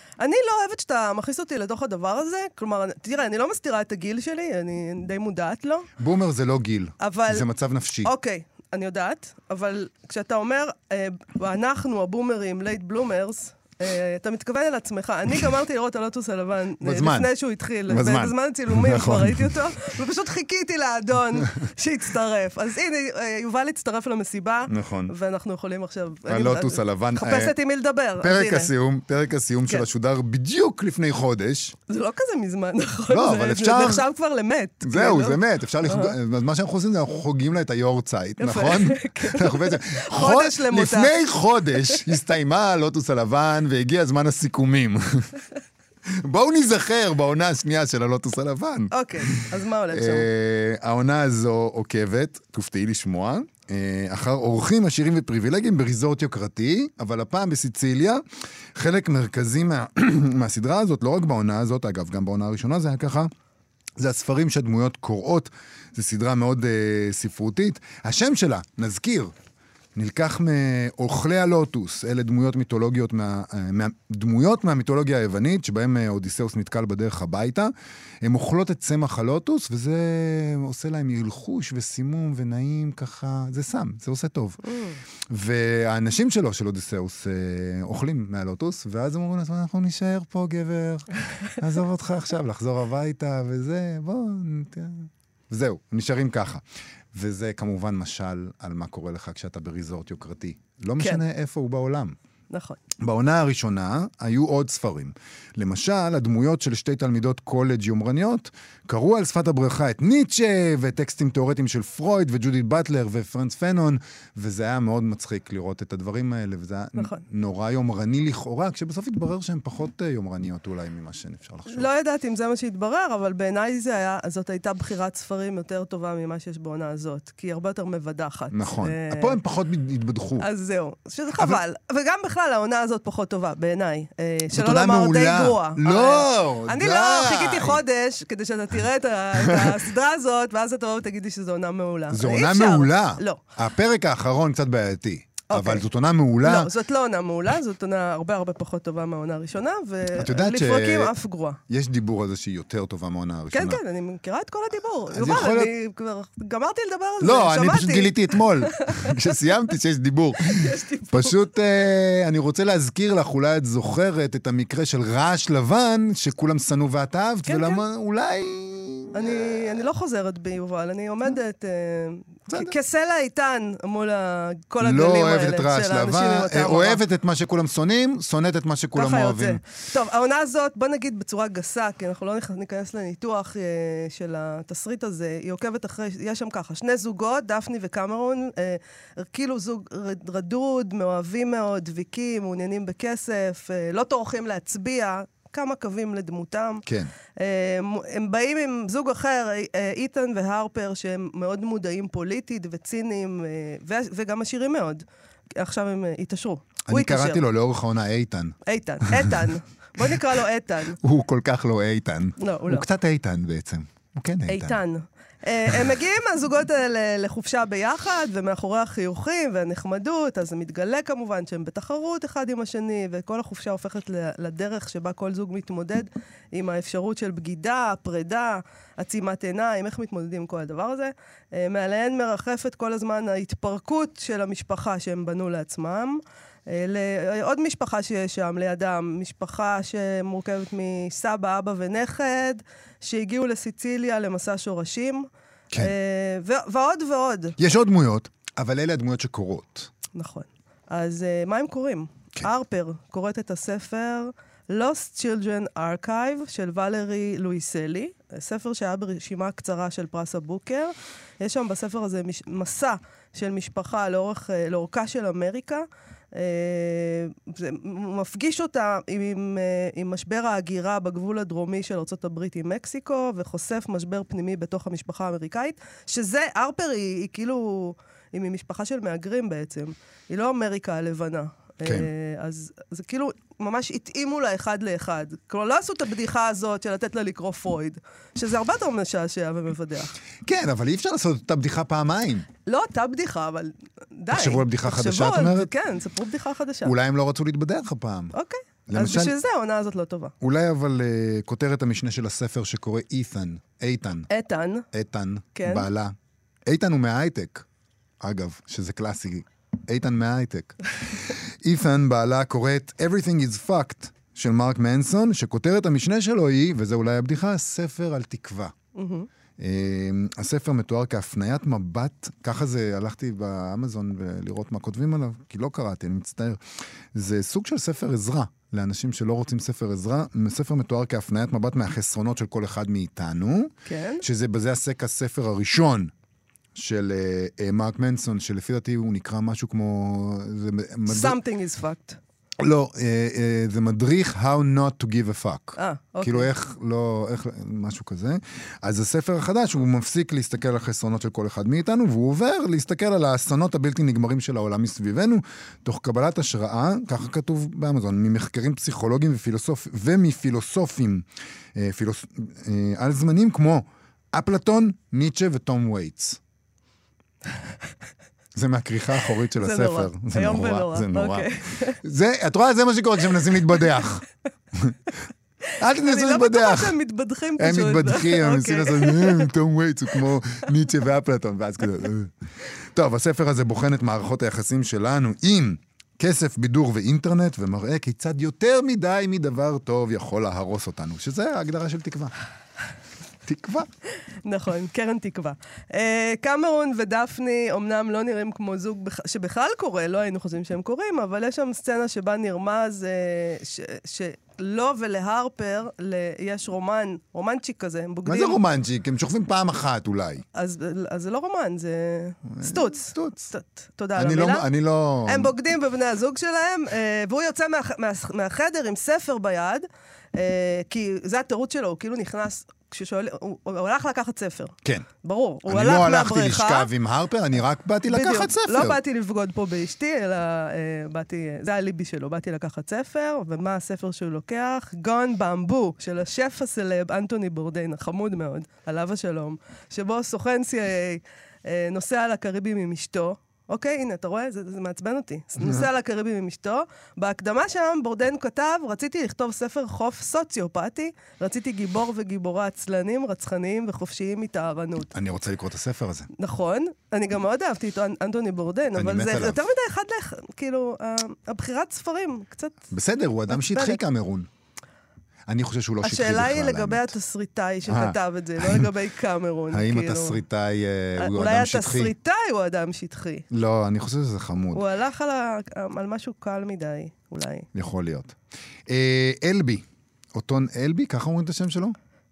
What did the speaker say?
אני לא אוהבת שאתה מכניס אותי לתוך הדבר הזה. כלומר, תראה, אני לא מסתירה את הגיל שלי, אני די מודעת לו. בומר זה לא גיל, אבל... זה מצב נפשי. אוקיי, אני יודעת, אבל כשאתה אומר, אה, אנחנו הבומרים, לייט בלומרס, אתה מתכוון אל עצמך. אני גמרתי לראות הלוטוס הלבן אה. לפני שהוא התחיל. בזמן. בזמן הצילומים כבר נכון. ראיתי אותו, ופשוט חיכיתי לאדון שהצטרף. אז הנה, אה, יובל הצטרף למסיבה, נכון. ואנחנו יכולים עכשיו... הלוטוס הלבן. מחפשת עם מי לדבר. פרק. הסיום, פרק הסיום כן. שלה שודר בדיוק לפני חודש. זה לא כזה מזמן, נכון? לא, אבל אפשר- זה עכשיו כבר למת. זהו, כאילו. זה מת, אפשר לחגוג, מה שאנחנו עושים זה אנחנו חוגגים לה את היורצייט, נכון? כן. חודש חוד- למותה. לפני חודש הסתיימה הלוטוס הלבן והגיע זמן הסיכומים. בואו ניזכר בעונה השנייה של הלוטוס הלבן. אוקיי, אז מה הולך שם? אה, העונה הזו עוקבת, תופתעי לשמוע, אה, אחר אורחים עשירים ופריבילגיים בריזורט יוקרתי, אבל הפעם בסיציליה. חלק מרכזי מה, מהסדרה הזאת, לא רק בעונה הזאת, אגב, גם בעונה הראשונה זה היה ככה. זה הספרים שהדמויות קוראות, זו סדרה מאוד אה, ספרותית. השם שלה, נזכיר, נלקח מאוכלי הלוטוס, אלה דמויות מיתולוגיות, מה, אה, מה, דמויות מהמיתולוגיה היוונית, שבהם אה, אודיסאוס נתקל בדרך הביתה. הן אוכלות את צמח הלוטוס, וזה עושה להם הלחוש וסימום ונעים ככה, זה סם, זה עושה טוב. והאנשים שלו, של אודיסאוס, אה, אוכלים מהלוטוס, ואז הם אומרים לעצמם, אנחנו נישאר פה, גבר, עזוב אותך עכשיו, לחזור הביתה וזה, בוא, נת- וזהו, הם נשארים ככה. וזה כמובן משל על מה קורה לך כשאתה בריזורט יוקרתי. לא משנה איפה הוא בעולם. נכון. בעונה הראשונה היו עוד ספרים. למשל, הדמויות של שתי תלמידות קולג' יומרניות קראו על שפת הברכה את ניטשה וטקסטים תיאורטיים של פרויד וג'ודית באטלר ופרנס פנון, וזה היה מאוד מצחיק לראות את הדברים האלה, וזה היה נכון. נורא יומרני לכאורה, כשבסוף התברר שהן פחות אה, יומרניות אולי ממה שאפשר לחשוב. לא יודעת אם זה מה שהתברר, אבל בעיניי זה היה, זאת הייתה בחירת ספרים יותר טובה ממה שיש בעונה הזאת, כי היא הרבה יותר מבדחת. נכון. אה, פה הם פחות התבדחו. אז זהו, שזה חבל. וגם בכלל, העונה הזאת פחות טובה, בעיניי. אה, שלא לומר די. גרועה. לא, אה, אני די. לא חיכיתי חודש כדי שאתה תראה את הסדרה הזאת, ואז אתה תבוא ותגיד לי שזו עונה מעולה. זו עונה. מעולה. לא. הפרק האחרון קצת בעייתי. אוקיי. אבל זאת עונה מעולה. לא, זאת לא עונה מעולה, זאת עונה הרבה הרבה פחות טובה מהעונה הראשונה, יודעת ש- ולפרקים אף גרועה. יש דיבור על זה שהיא יותר טובה מהעונה הראשונה. כן, כן, אני מכירה את כל הדיבור. יובל, יכול אני כבר גמרתי לדבר על זה, לא, אני שמעתי. פשוט גיליתי אתמול, כשסיימתי שיש דיבור. פשוט אה, אני רוצה להזכיר לך, אולי את זוכרת את המקרה של רעש לבן, שכולם שנאו ואת אהבת, כן, ולמה אולי... אני, אני לא חוזרת בי, יובל, אני עומדת אה, כסלע איתן מול כל הגלים לא האלה אוהבת את רעש רמה. אוהבת את מה שכולם שונאים, שונאת את מה שכולם אוהבים. טוב, העונה הזאת, בוא נגיד בצורה גסה, כי אנחנו לא ניכנס לניתוח אה, של התסריט הזה, היא עוקבת אחרי, יש שם ככה, שני זוגות, דפני וקמרון, אה, כאילו זוג רדוד, מאוהבים מאוד, דביקים, מעוניינים בכסף, לא טורחים להצביע. כמה קווים לדמותם. כן. אה, הם באים עם זוג אחר, אה, איתן והרפר, שהם מאוד מודעים פוליטית וציניים, אה, וגם עשירים מאוד. עכשיו הם אה, התעשרו. הוא אני. קראתי לו לאורך העונה איתן. איתן, איתן. בוא נקרא לו איתן. הוא כל כך לא איתן. לא, הוא הוא לא. קצת איתן בעצם. הוא כן איתן. איתן. אה, הם מגיעים, הזוגות האלה, לחופשה ביחד, ומאחורי החיוכים והנחמדות, אז זה מתגלה כמובן שהם בתחרות אחד עם השני, וכל החופשה הופכת לדרך שבה כל זוג מתמודד עם האפשרות של בגידה, פרידה, עצימת עיניים, איך מתמודדים עם כל הדבר הזה. אה, מעליהן מרחפת כל הזמן ההתפרקות של המשפחה שהם בנו לעצמם. לעוד משפחה שיש שם לידם, משפחה שמורכבת מסבא, אבא ונכד, שהגיעו לסיציליה למסע שורשים. כן. אה, ו- ועוד ועוד. יש עוד דמויות, אבל אלה הדמויות שקורות. נכון. אז אה, מה הם קוראים? כן. הרפר קוראת את הספר Lost Children Archive של ולרי לואיסלי, ספר שהיה ברשימה קצרה של פרס הבוקר. יש שם בספר הזה מש... מסע של משפחה לאורך, אה, לאורכה של אמריקה. אה, זה מפגיש אותה עם, אה, עם משבר ההגירה בגבול הדרומי של ארה"ב עם מקסיקו, וחושף משבר פנימי בתוך המשפחה האמריקאית, שזה, הרפר היא, היא כאילו, היא ממשפחה של מהגרים בעצם. היא לא אמריקה הלבנה. כן. אה, אז זה כאילו, ממש התאימו לה אחד לאחד. כלומר, לא עשו את הבדיחה הזאת של לתת לה לקרוא פרויד, שזה הרבה יותר משעשע ומבדח. כן, אבל אי אפשר לעשות את אותה בדיחה פעמיים. לא אותה בדיחה, אבל די. תחשבו על בדיחה חדשה, את אומרת? כן, ספרו בדיחה חדשה. אולי הם לא רצו להתבדח הפעם. אוקיי. אז למשל- בשביל זה העונה הזאת לא טובה. אולי אבל uh, כותרת המשנה של הספר שקורא אית'ן, איתן, איתן, איתן, כן. בעלה. איתן הוא מההייטק, אגב, שזה קלאסי. איתן מההייטק. אית'ן, בעלה, קוראת Everything is fucked של מרק מנסון, שכותרת המשנה שלו היא, וזה אולי הבדיחה, ספר על תקווה. אה, הספר מתואר כהפניית מבט, ככה זה, הלכתי באמזון לראות מה כותבים עליו, כי לא קראתי, אני מצטער. זה סוג של ספר עזרה לאנשים שלא רוצים ספר עזרה. ספר מתואר כהפניית מבט מהחסרונות של כל אחד מאיתנו, כן. שזה בזה עסק הספר הראשון של אה, אה, מרק מנסון, שלפי דעתי הוא נקרא משהו כמו... זה Something is fucked. לא, אה, אה, זה מדריך How not to give a fuck. אה, אוקיי. כאילו איך לא, איך, משהו כזה. אז הספר החדש, הוא מפסיק להסתכל על החסרונות של כל אחד מאיתנו, והוא עובר להסתכל על האסונות הבלתי נגמרים של העולם מסביבנו, תוך קבלת השראה, ככה כתוב באמזון, ממחקרים פסיכולוגיים ופילוסופ... ומפילוסופים אה, פילוס... אה, על זמנים כמו אפלטון, ניטשה ותום וייטס. זה מהכריכה האחורית של זה הספר. נורא. זה נורא, זה נורא. זה, את רואה, זה מה שקורה כשמנסים להתבדח. אל אני תנסו לא בטוחה להתבדח. שהם מתבדחים הם פשוט. מתבדחים, הם מנסים אוקיי. לעשות, "אה, תום וייטס הוא כמו ניטשה ואפלטון, ואז כזה... "אה". טוב, הספר הזה בוחן את מערכות היחסים שלנו עם כסף, בידור ואינטרנט, ומראה כיצד יותר מדי מדבר טוב יכול להרוס אותנו, שזה ההגדרה של תקווה. תקווה. נכון, קרן תקווה. אה, קמרון ודפני אמנם לא נראים כמו זוג בכ- שבכלל קורה, לא היינו חושבים שהם קורים, אבל יש שם סצנה שבה נרמז אה, שלו ולהרפר יש רומן, רומנצ'יק כזה, הם בוגדים. מה זה רומנצ'יק? הם שוכבים פעם אחת אולי. אז, אז זה לא רומן, זה סטוץ. סטוץ. תודה על אני המילה. לא... אני לא... הם בוגדים בבני הזוג שלהם, אה, והוא יוצא מה, מה, מהחדר עם ספר ביד, כי זה התירוץ שלו, הוא כאילו נכנס, כששואל, הוא, הוא הלך לקחת ספר. כן. ברור, הוא אני הלך לא הלכתי מהבריכה. לשכב עם הרפר, אני רק באתי לקחת בדיוק. ספר. לא באתי לבגוד פה באשתי, אלא אה, באתי, זה האליבי שלו, באתי לקחת ספר, ומה הספר שהוא לוקח? גון במבו, של השף הסלב אנטוני בורדיין, החמוד מאוד, עליו השלום, שבו סוכן CIA אה, נוסע לקריבים עם אשתו. אוקיי, הנה, אתה רואה? זה, זה מעצבן אותי. נוסע לקריבים עם אשתו. בהקדמה שם, בורדיין כתב, רציתי לכתוב ספר חוף סוציופטי, רציתי גיבור וגיבורה עצלנים, רצחניים וחופשיים מטהרנות. אני רוצה לקרוא את הספר הזה. נכון, אני גם מאוד אהבתי את אנ- אנטוני בורדן, אבל זה עליו. יותר מדי אחד לאחד, כאילו, הבחירת ספרים, קצת... בסדר, הוא אדם מעצבנת. קמרון. אני חושב שהוא לא שטחי בכלל. השאלה היא לגבי. התסריטאי שכתב את זה, לא לגבי קמרון. האם כאילו. התסריטאי אה, הוא אולי אדם שטחי? התסריטאי הוא אדם שטחי. לא, אני חושב שזה חמוד. הוא הלך על משהו קל מדי, אולי. יכול להיות. אה, אלבי, אוטון אלבי, ככה אומרים את השם שלו?